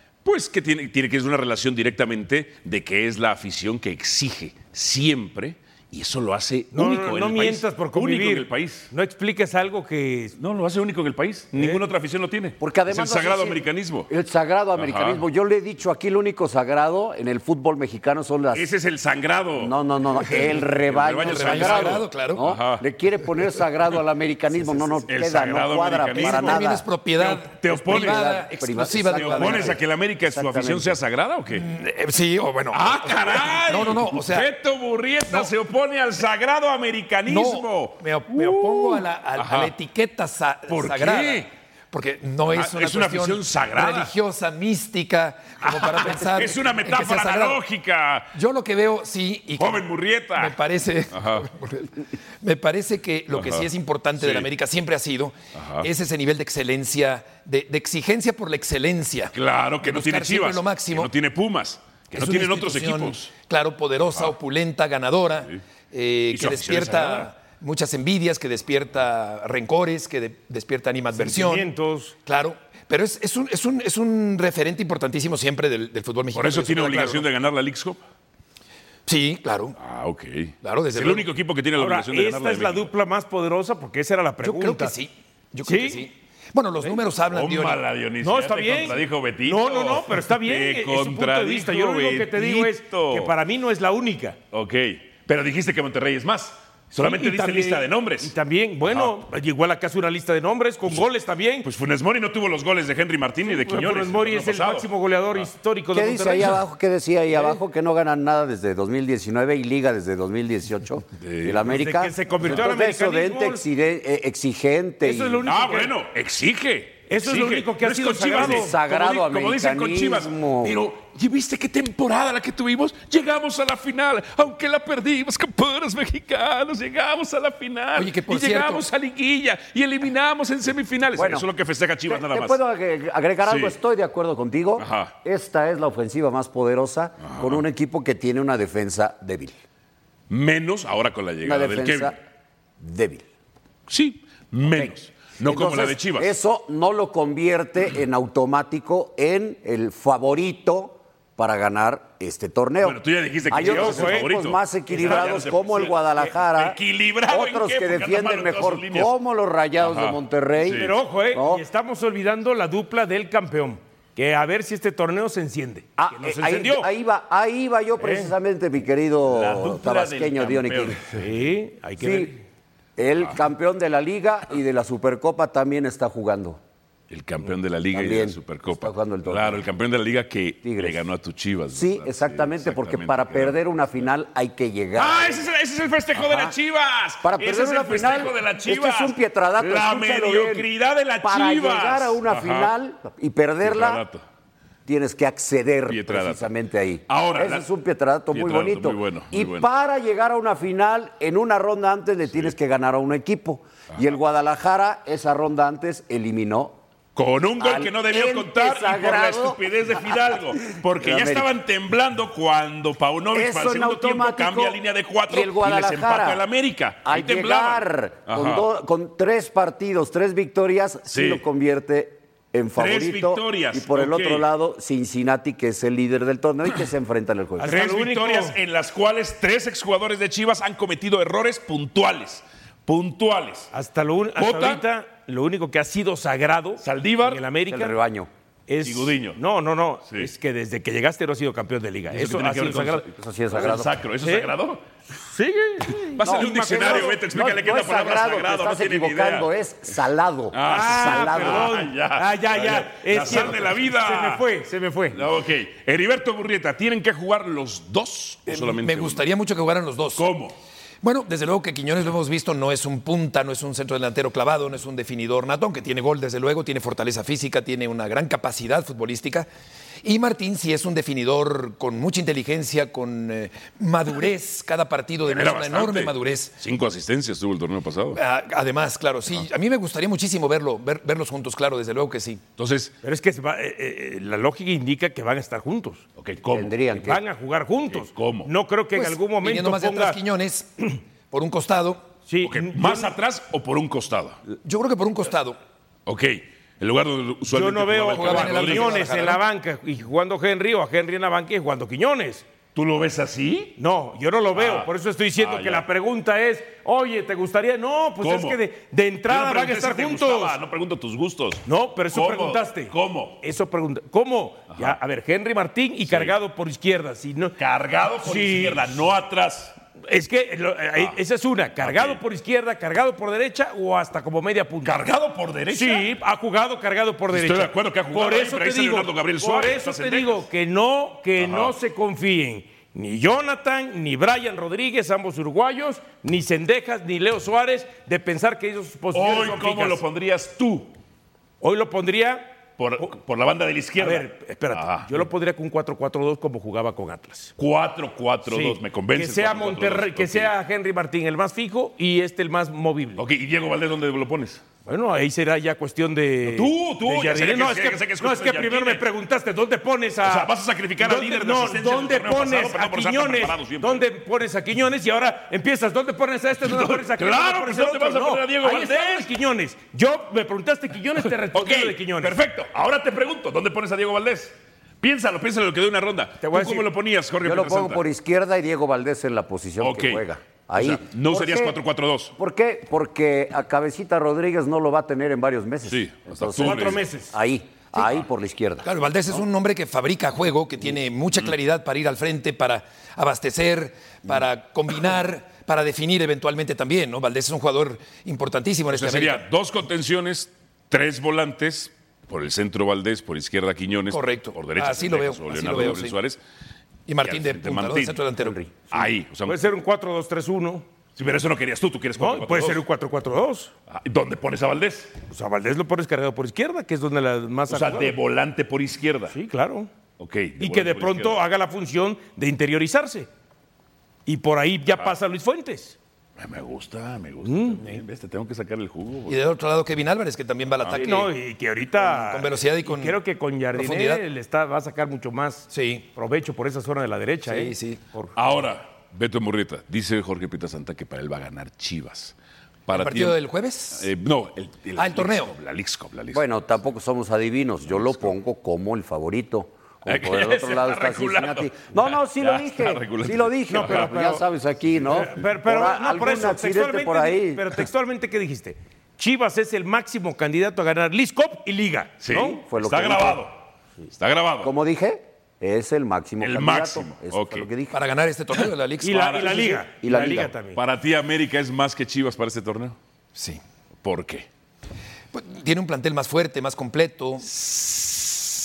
Pues que tiene, tiene que es una relación directamente de que es la afición que exige siempre y eso lo hace No, único no, en no el mientas país. por único convivir. en el país. No expliques algo que No, lo hace único en el país. Ninguna otra afición lo tiene. Porque es además. no el sé sagrado si- americanismo. El sagrado americanismo. Yo le he dicho aquí, el único sagrado en el fútbol mexicano son las. Ese es el sangrado. No, no, no, no, el rebaño, Oh. rebaño sagrado, claro. ¿no? Ajá. Le quiere poner sagrado al americanismo. No, no, El queda, sagrado no cuadra americanismo. para También es nada. propiedad Te opones. privada, Privada, exclusiva de ¿Te exactamente. opones a que la América, su afición, Exactamente. sea sagrada o qué? Eh, Sí, o bueno. ¡Ah, caray! No, no, no, o sea- Beto Burrieta se opone al sagrado americanismo. No, me, op- me opongo a la, a- a la Ajá. etiqueta sa- ¿Por sagrada. qué? Porque no es Ah, una, es una cuestión afición sagrada. religiosa, mística, como para pensar. es una en que sea metáfora sagrado. analógica. Yo lo que veo, sí, y que Joven Murrieta. me parece, me parece que lo que Ajá. sí es importante de Sí. la América siempre ha sido es ese nivel de excelencia, de, de exigencia por la excelencia. Claro que De no tiene buscar siempre Chivas, lo máximo. que no tiene Pumas, que Es no una tienen otros institución, equipos. Claro, poderosa, opulenta, ganadora, eh, Y su que afición es sagrada. despierta muchas envidias, que despierta rencores, que de- despierta animadversión. sentimientos. Claro, pero es, es un, es un- es un referente importantísimo siempre del, del fútbol mexicano. Por eso y tiene queda claro, obligación de ganar la League Cup. ¿no? Sí, claro. Ah, ok. Claro, desde es el luego. único equipo que tiene la Ahora, obligación de ganar esta es la League Cup. dupla más poderosa porque esa era la Yo pregunta. creo que sí. Yo creo que ¿Sí? ¿Eh? sí. Bueno, los números hablan, Diony. Tómala, Dionisio. No, ya está te bien. contradijo Betito. No, no, no, pero está bien. Te es su punto de vista. Yo contradijo lo único que te digo es Betito. que para mí no es la única. Ok, pero dijiste que Monterrey es más. Solamente Y diste también- lista de nombres. Y también, bueno, igual acá hace una lista de nombres, con goles también. Pues Funes Mori no tuvo los goles de Henry Martín y de Funes Quiñones. Mori torneo es el pasado. máximo goleador histórico de ¿Qué dice Monterrey. ahí abajo? ¿Qué decía ahí abajo? Que no ganan nada desde 2019 y Liga desde 2018. El América. Desde que se convirtió al Entonces, eso de ente americanismo. exige- eh, exigente. Eso es y- lo único Ah, que- bueno, exige. Eso es lo único que ha es sido con Chivas. sagrado. Sagrado como, di- como dicen con Chivas. americanismo. Pero, ¿y viste qué temporada la que tuvimos? Llegamos a la final, aunque la perdimos, campeones mexicanos. Llegamos a la final. Oye, que por y llegamos cierto- a liguilla y eliminamos en semifinales. Bueno, Eso es lo que festeja Chivas Te- nada te más. puedo agre- agregar algo? Sí. Estoy de acuerdo contigo. Ajá. Esta es la ofensiva más poderosa con un equipo que tiene una defensa débil. Menos ahora con la Una llegada del Kevin. defensa débil. Sí, menos. No como la Entonces, de Chivas. Eso no lo convierte en automático en el favorito para ganar este torneo. Bueno, tú ya dijiste que Hay Chivas otros es el equipos favorito. más Ya no equilibrados se como el puede. Guadalajara, ¿Equilibrado en otros qué? que Porque anda mal defienden en todas mejor sus líneas. como los Rayados Ajá. de Monterrey. Sí. Pero ojo, eh, ¿no? y estamos olvidando la dupla del campeón. Que a ver si este torneo se enciende. Ah, que nos eh, ahí, encendió. ¿Eh? ahí va, ahí va yo precisamente, mi La querido dupla del tabasqueño Diony campeón. Ah. King. Sí, hay que ver. Sí, el campeón de la Liga y de la Supercopa también está jugando. El campeón de la Liga y de También la Supercopa. está jugando el torneo. claro, el campeón de la Liga que Tigres. le ganó a tu Chivas. Sí, ¿verdad? exactamente, porque exactamente, para claro. perder una final hay que llegar. ¡Ah, ese es, el- ese es el festejo de las Chivas! Para ese perder es una el festejo final, de las esto es Chivas. un Pietradata, La escúchalo bien. mediocridad de las Para Chivas. llegar a una Ajá. final y perderla, Pietradata. tienes que acceder Pietradato. precisamente ahí. Ahora, Ese la- es un pietradato muy Pietradato, bonito. muy bueno, muy y bueno. para llegar a una final, en una ronda antes le tienes que ganar a un equipo. Y el Guadalajara, esa ronda antes, eliminó. Con un gol Al que no debió ente contar y por la sagrado. estupidez de Fidalgo. Porque ya La América. estaban temblando cuando Paunovic para el Eso en segundo tiempo automático. cambia línea de cuatro y y, les el empata Guadalajara. el América. Ahí Al temblaban. llegar con, Ajá. do- con tres partidos, tres victorias, sí, Sí. lo convierte en favorito. victorias, Y por el ok. otro lado, Cincinnati, que es el líder del torneo y que se enfrenta en el juego. Hasta Tres lo único- victorias en las cuales tres exjugadores de Chivas han cometido errores puntuales. Puntuales. Ah, Hasta, lo, un- hasta Bota. ahorita, lo único que ha sido sagrado Saldívar, en el Es América el rebaño. es. Y Gudiño. No, no, no. Sí. Es que desde que llegaste no has sido campeón de liga. ¿Y eso Eso, qué tiene ha que ver sido con sagrado. Eso sí es Eso es sagrado. sacro, eso ¿Eh? es sagrado. Sigue. Pásale No, un diccionario, no, vete, explícale no, qué es no la es palabra sagrado, sagrado, te no estás tiene ni idea. equivocando, ¿eh? es salado. Ah, salado. perdón. Ah, Ah, ya. ya, Ah, ya. ya. Es La sal cierto. de la vida. Se me fue, se me fue. No, ok. Heriberto Burrieta, ¿tienen que jugar los dos Eh, o solamente Eh, Me uno? gustaría mucho que jugaran los dos. ¿Cómo? Bueno, desde luego que Quiñones lo hemos visto, no es un punta, no es un centro delantero clavado, no es un definidor nato, aunque tiene gol, desde luego, tiene fortaleza física, tiene una gran capacidad futbolística. Y Martín sí es un definidor con mucha inteligencia, con eh, madurez. Cada partido Genera demuestra una bastante. enorme madurez. Cinco asistencias tuvo el torneo pasado. Ah, Además, claro, sí. A mí me gustaría muchísimo verlo, ver- verlos juntos, claro, desde luego que sí. Entonces, Pero es que se va- eh, eh, la lógica indica que van a estar juntos. ok, ¿cómo? Tendrían que- Van a jugar juntos. Eh, ¿cómo? No creo que Pues, en algún momento viniendo más de ponga... atrás Quiñones por un costado. Sí, Ok, yo- ¿Más atrás o por un costado? Yo creo que por un costado. Ok, el lugar donde Yo usualmente no veo jugaba el jugaba Cabal a en el Rodríguez. Quiñones en la banca y jugando Henry o a Henry en la banca y jugando Quiñones. ¿Tú lo ves así? No, yo no lo veo. Ah. por eso estoy diciendo Ah, que ya. la pregunta es, oye, ¿te gustaría? No, pues es ¿Cómo? que de, de Yo entrada no van a pregunté estar si te juntos. gustaba, no pregunto tus gustos. No, pero eso ¿Cómo? preguntaste. ¿Cómo? Eso pregunta. ¿Cómo? Ya, a ver, Henry Martín y cargado por izquierda. Si no, Cargado por Sí. izquierda, no atrás. es que lo- eh, ahí- esa es una, cargado Ok. por izquierda, cargado por derecha o hasta como media punta. ¿Cargado por derecha? Sí, ha jugado cargado por Estoy derecha. de acuerdo que ha jugado Por ahí, eso pero te ahí está digo, Leonardo Gabriel por Suárez, eso estás te en digo Texas. que no, que Ajá. no se confíen. Ni Jonathan, ni Brian Rodríguez, ambos uruguayos, ni Sendejas, ni Leo Suárez, de pensar que ellos sus posiciones Hoy, son ¿cómo fijas. lo pondrías tú? Hoy lo pondría Por, por la banda de la Oh. A izquierda. ver, espérate. Ajá. Yo lo pondría con 4-4-2 como jugaba con Atlas. 4-4-2, Sí, me convence. Que el sea 4-4-2, Monterrey, que ok. sea Henry Martín el más fijo y este el más movible. Ok, ¿y Diego Valdés dónde lo pones? Bueno, ahí será ya cuestión de. Tú, tú, de ya sé Jardine. que- No, es ya que, sé que es no, es que cuestión de primero Jardine. me preguntaste, ¿dónde pones a. O sea, ¿vas a sacrificar al líder de las No, asistencias del ¿dónde torneo pasado pones para no a forzarte Quiñones? preparados siempre? ¿Dónde pones a Quiñones? Y ahora empiezas, ¿dónde pones a este? ¿Dónde pones a aquel? Claro, pones pues, al ¿dónde otro? vas a poner a Diego ahí está Valdés? el Quiñones. Yo me preguntaste Quiñones, te respondí lo de Quiñones. perfecto. Ahora te pregunto, ¿dónde pones a Diego Valdés? Piénsalo, piénsalo lo que de una ronda. Te voy a ¿Tú decir- cómo lo ponías, Jorge Yo lo Pietrasanta? pongo por izquierda y Diego Valdés en la posición Ok. que juega. O Ahí. sea, no ¿Por usarías qué? 4-4-2. ¿Por qué? Porque a Cabecita Rodríguez no lo va a tener en varios meses. Sí, hasta Entonces, octubre. Cuatro meses. Ahí, ahí por la izquierda. Claro, Valdés es un hombre que fabrica juego, que tiene Mm. mucha claridad para ir al frente, para abastecer, Mm. para combinar, para definir eventualmente también, ¿no? Valdés es un jugador importantísimo en O sea, este sería dos contenciones, tres volantes, por el centro Valdés, por izquierda Quiñones. Correcto. Por derecha Así lo veo, Cendejas o así Leonardo lo veo, Gabriel sí. Suárez. Y Martín Y al de frente punta, ¿no? Martín. Centro delantero. Ahí. O sea, Pues- Puede ser un 4-2-3-1. sí, pero eso no querías tú, tú quieres No, 4-4-2. puede ser un 4-4-2. Ah, ¿Dónde pones a Valdés? Pues a Valdés lo pones cargado por izquierda, que es donde la más O sea, ha jugado. de volante por izquierda. Sí, claro. Ok. Y volante que de por pronto izquierda. haga la función de interiorizarse. Y por ahí ya pasa Luis Fuentes. Ah, Me gusta, me gusta. también, ¿Ves? Te tengo que sacar el jugo. Mm. Y del otro lado Kevin Álvarez, que también va al ataque. Ah, Sí, no, y que ahorita. Con- con velocidad y con Creo que con profundidad. Jardiné le está, va a sacar mucho más Sí. provecho por esa zona de la derecha. Sí, ¿eh? sí. Por- Ah, Ahora, Beto Murrieta, dice Jorge Pita Santa que para él va a ganar Chivas. Para ¿El partido ti- del jueves? Eh, no, el, Ah, el Leagues torneo. Cup, la Leagues Cup, la Leagues Bueno, tampoco somos adivinos. Yo lo pongo como el favorito. Como por el Ya otro se lado está está regulando. Cincinnati. No, no, sí lo Ya está dije. regulando. Sí lo dije, No, pero, pero- pues, ya sabes aquí, ¿no? Pero, pero Por a- no, por algún eso, accidente textualmente, por ahí. pero textualmente, ¿qué dijiste? Chivas es el máximo candidato a ganar League Cup y Liga. Sí, ¿no? Fue lo está que dije. grabado. Está grabado. Como dije, es el máximo El candidato. máximo, Eso fue ok. lo que dije. Para ganar este torneo de la Liga. Y la, Para- y la Liga. Y la Liga. también. Para ti, América es más que Chivas para este torneo. Sí. ¿Por qué? Pues, tiene un plantel más fuerte, más completo